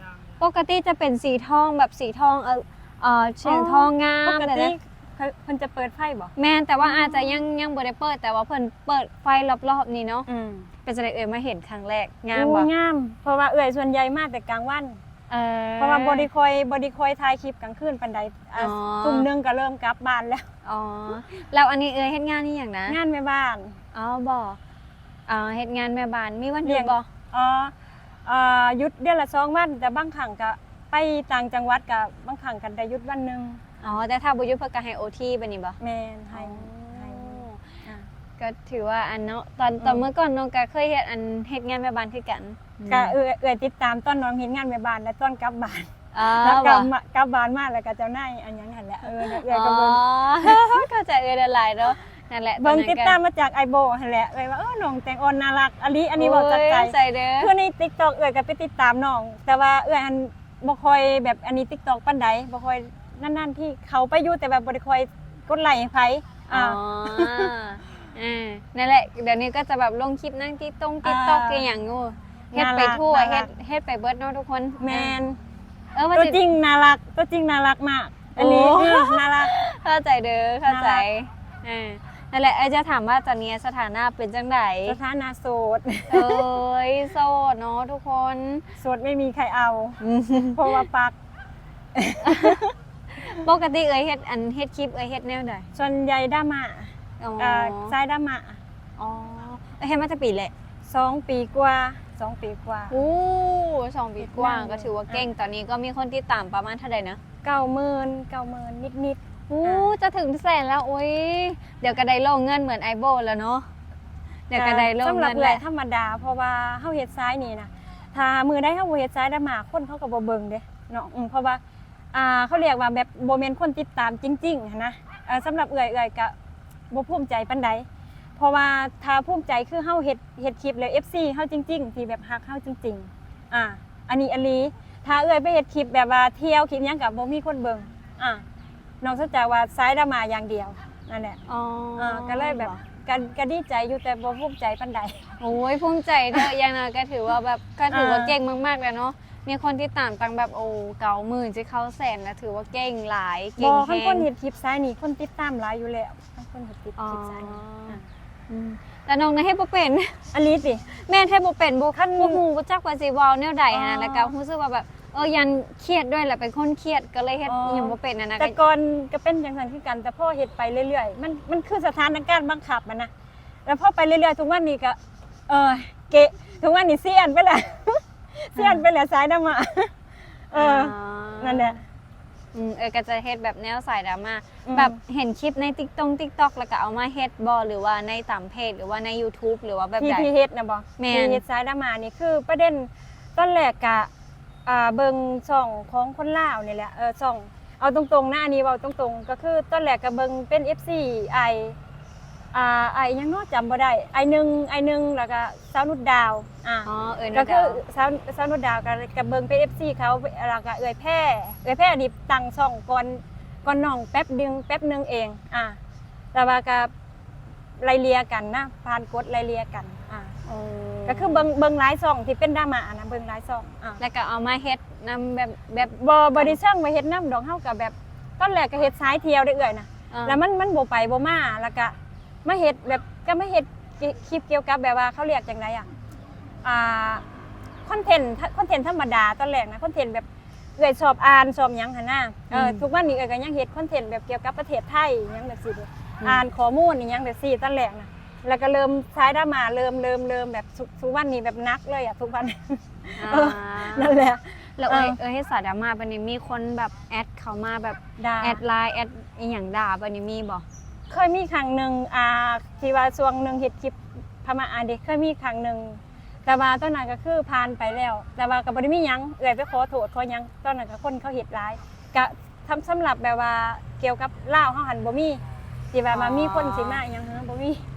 างปกติจะเป็นสีทองแบบสีทองเออเออเฉียงทองงาปมกแต่ตินะ เขาเพิ่นจะเปิดไฟบ่แม่นแต่ว่าอาจจะยังยังบ่ได้เปิด แต่ว่าเพิ่นเปิดไฟรอบๆนี้เนาะอืมเป็นจะได้เอ่ยมาเห็นครั้งแรกงามบ่อู้งาม เพราะว่าเอื้อยส่วนใหญ่มาแต่กลางวันเออเพราะว่าบ่ได้คอยบ่ได้คอยถ่ายคลิปกลางคืนปานใดอะอ๋อทุ่มหนึงก็เริ่มกลับบ้านแล้ว อ๋อแล้วอันนี้เอ่ยเฮ็ดงานนี่หยังนะงานแม่บ้าน อ๋อบ่อ๋อเฮ็ดงานแม่บ้านมีวันหเลี้ยุยดงบ่อ๋อเอ่อหยุดเดือนละสองวันแต่บางครั้งก็ไปต่างจังหวัดก็บางครั้งก็ได้หยุดวันหนึง อ๋อแต่ถ้าบ่หยุดเพิ่นก็ให้ OT บัดนี้บ่แม่นให้ให้อ๋ออะ ก็ถือว่าอันเนาะตอนตอนอืม เมื่อก่อนน้องก็เคยเฮ็ดอันเฮ็ดงานแม่บ้านคือกันก็เอื้อยเอื้อยติดตามตอนน้องเห็นงานแม่บ้านและตอนกลับบ้านอ๋อแล้วกบ่ลับมากลับบ้านมาแล้วก็เจ้านายอันหยังหั่นแหละเออเอื้อยอ๋ก็อเบิ่งเข้าใจเอ้ยหลายๆเนาะนั่นแหละเบิ่งอนนั้นติดก็ตามมาจากไอโบหั่นแหละเอ้ยว่าเออน้องแตงอ่อนน่ารักอันนี้อันนี้บอกจากใจโยใจเด้อ คือใน TikTok เอื้อยก็ไปติดตามน้อง แต่ว่าเอื้อยอันบ่ค่อยแบบอันนี้ TikTok ปานใดบ่ค่อย นั่นๆที่เขาไปอยู่แต่แบบบ่ได้ค่อยกดไลค์ให้ไผอ๋อ่า ออ่านั่นแหละ เดี๋ยวนี้ก็จะแบบลงคลิปนั่งติ๊กตงติ๊กตอกอ่าอหย่างงูเฮ็ดไปน่ารักทั่วน่ารัเฮ็กดเฮ็ดไปเบิดเนาะทุกคนแมนเออว่าตัวสิจริงน่ารักตัวจริงน่ารักมาก อันนี้โอ้อืมน่ารัก เข้าใจเด้อเข้าใจน่ารักอ่านั่นแหละเอ้ยจะถามว่าตอนนี้สถานะเป็นจังไดสถานะโสดเอ้ยโสดเนาะทุกคน โสดไม่มีใครเอา เพราะว่าปัก ปกติเอ้ยเฮ็ดอันเฮ็ดคลิปเอ้ยเฮ็ดแนวใดส่วนใหญ่ด้ามาอ๋อเอ่อซ้ายด้ามาอ๋อเอ้ยเฮ็ดมาจะปีแหละสองปีกว่าสองปีกว่า อู้สองปีกว่านั่นก็ถือว่าเก่งตอนนี้ก็มีคนติดตามประมาณเท่าใดนะเก้าหมื่นเก้าหมื่นนิดนิดอู้อ่าจะถึงแสนแล้วโอ้ยเดี๋ยวก็ได้โลงเงินเหมือนไอโบแล้วเนาะๆเดี๋ยวก็ได้โลงสำหรับเงินเอื้แหอยละธรรมดาเพราะว่าเฮาเฮ็ดซ้ายนี่นะถ้ามือได้เฮาบ่เฮ็ดซ้ายด้ามาคนเขาก็บ่เบิ่งเด้เนาะอืมเพราะว่า อ่าเขาเรียกว่าแบบบ่แม่นคนติดตามจริงๆหั้นนะเอ่อสำหรับเอื้อยเอื้อยก็บ่ภูมิใจปานใดเพราะว่าถ้าภูมิใจคือเฮาเฮ็ดเฮ็ดคลิปแล้ว FC เฮาจริง ๆ ที่แบบฮักเฮาจริงๆอ่าอันนี้อันนี้ถ้าเอื้อยไปเฮ็ดคลิปแบบว่าเที่ยวคลิปหยังก็บ่มีคนเบิ่งอ่าน้องสนใจว่าซ้ายดามาอย่างเดียวนั่นแหละอ๋ออ่าก็เลยแบบก็ก็ดีใจอยู่แต่บ่ภูมิใจปานใด โอ้ยภูมิใจเธอะอย่างน้อยก็ถือว่าแบบก็ถือว่าอ่า เก่งมากๆแล้วเนาะ มีคนที่ตามตังแบบโอ้เก่าหมื่นจะเข้าแสนแล้วถือว่าเก่งหลายบเก่งอแฮข้างคนงเห็ดคลิปซ้ายนี่คนติดตามหลายอยู่แล้วข้างคนเห็ดคลิปอ๋อคลิปซ้ายนี่อะ อืมแต่น้องนะให้บ่เป็น อันนี้สิ แม่นให้บ่เป็นบ่ขั้นบ่ฮู้บ่จักว่าสิเว้าแนวใดอ๋นะอแล้วก็รู้สึกว่าแบบเออยันเครียดด้วยแหละเป็นคนเครียดก็เลยเฮ็ดอ๋ออิ หยังบ่เป็นนะนะแต่ก็ก่อนก็เป็นอย่างนั้นคือกัน แต่พ่อเห็ดไปเรื่อยๆ มันมันคือสถานการณ์บังคับมันนะแล้วพ่อไปเรื่อยๆทุกวันนี้ก็ เออเกะทุกวันนี้เสียนไปแหละ เสียนไปแหละสายดำมาเอออนั่นแหละ อืมเออก็จะเฮ็ดแบบแนวสายดราม่าอืม แบบเห็นคลิปใน TikTok TikTok แล้วก็เอามาเฮ็ดบ่หรือว่าในตามเพจหรือว่าใน YouTube หรือว่าแบบที่ใดที่เฮ็ดนะบอแม่นที่เฮ็ดสายดำมานี่คือประเด็นต้นแรกกะอ่าเบิงช่องของคนลาวนี่แหละเออช่องเอาตรงๆนะอันนี้เว้าตรงๆ ก็คือต้นแรกก็เบิงเป็น FC ไอ อ่าไอยังเนาะจำบ่ได้ไอหนึ่งไอหนึ่งแล้วก็สาวนุดดาวอ่าอ๋อเออก็นะคือดาวสาวสาวนุดดาวกับกับเบิงเป็น FC เขาแล้วก็เอ่ยแพร่เอ่ยแพร่นี่ตั้งช่องก่อนก่อนน้องแป๊บดึงแป๊บหนึงเองอ่าแต่ว่าก็ไล่เลียกันนะผ่านกดไล่เลียกันอ่าอ๋อก็คือเบิงเบิงหลายซองที่เป็นดราม่านะเบิงหลายซองอ่าแล้วก็เอามาเฮ็ดนำแบบแบบบ่บ่ได้เชิงไปเฮ็ดน้ำดอกเฮากับแบบตอนแรกก็เฮ็ดสายเที่ยวได้เอ่ยนะเอ่อแล้วมันมันบ่ไปบ่มาแล้วก็ มาเฮ็ดแบบก็มาเฮ็ดคลิปเกี่ยวกับแบบว่าเขาเรียกจังไดอะอ่าคอนเทนต์คอนเทนต์ธรรมดาตอนแรกนะคอนเทนต์แบบเอ่ยชอบอ่านชอบหยังหั่นน่ะเออทุกวันนี้เอ่ยก็ยังเฮ็ดคอนเทนต์แบบเกี่ยวกับประเทศไทยหยังแบบซี่เด้อ่านข้อมูลอีหยังแบบซี่ตอนแรกนะแล้วก็เริ่มใช้ดราม่าเริ่มเริ่มเริ่มแบบทุกทุกวันนี้แบบนักเลยอะทุกวันเออนั่นแหละแล้วเอ้ยเออเอ้ยให้สายดราม่าบัดนี้มีคนแบบแอดเข้ามาแบบด่าแอดไลน์แอดอีหยังด่าบัดนี้มีบ่ เคยมีครั้งหนึ่งอ่าที่ว่าช่วงหนึ่งเห็ดคลิปพม่าอาเด็กเคยมีครั้งหนึ่งแต่ว่าตอนนั้นก็คือผ่านไปแล้ว แต่ว่าก็บ่ได้มีหยังเอ่ยไปขอโทษขอหยังตอนนั้นก็คนเขาเห็ดร้ายก็ทำสำหรับแบบว่าเกี่ยวกับลาวเฮาหันบ่มีที่ว่ามามีคนสิมาอิหยังเฮาบ่มี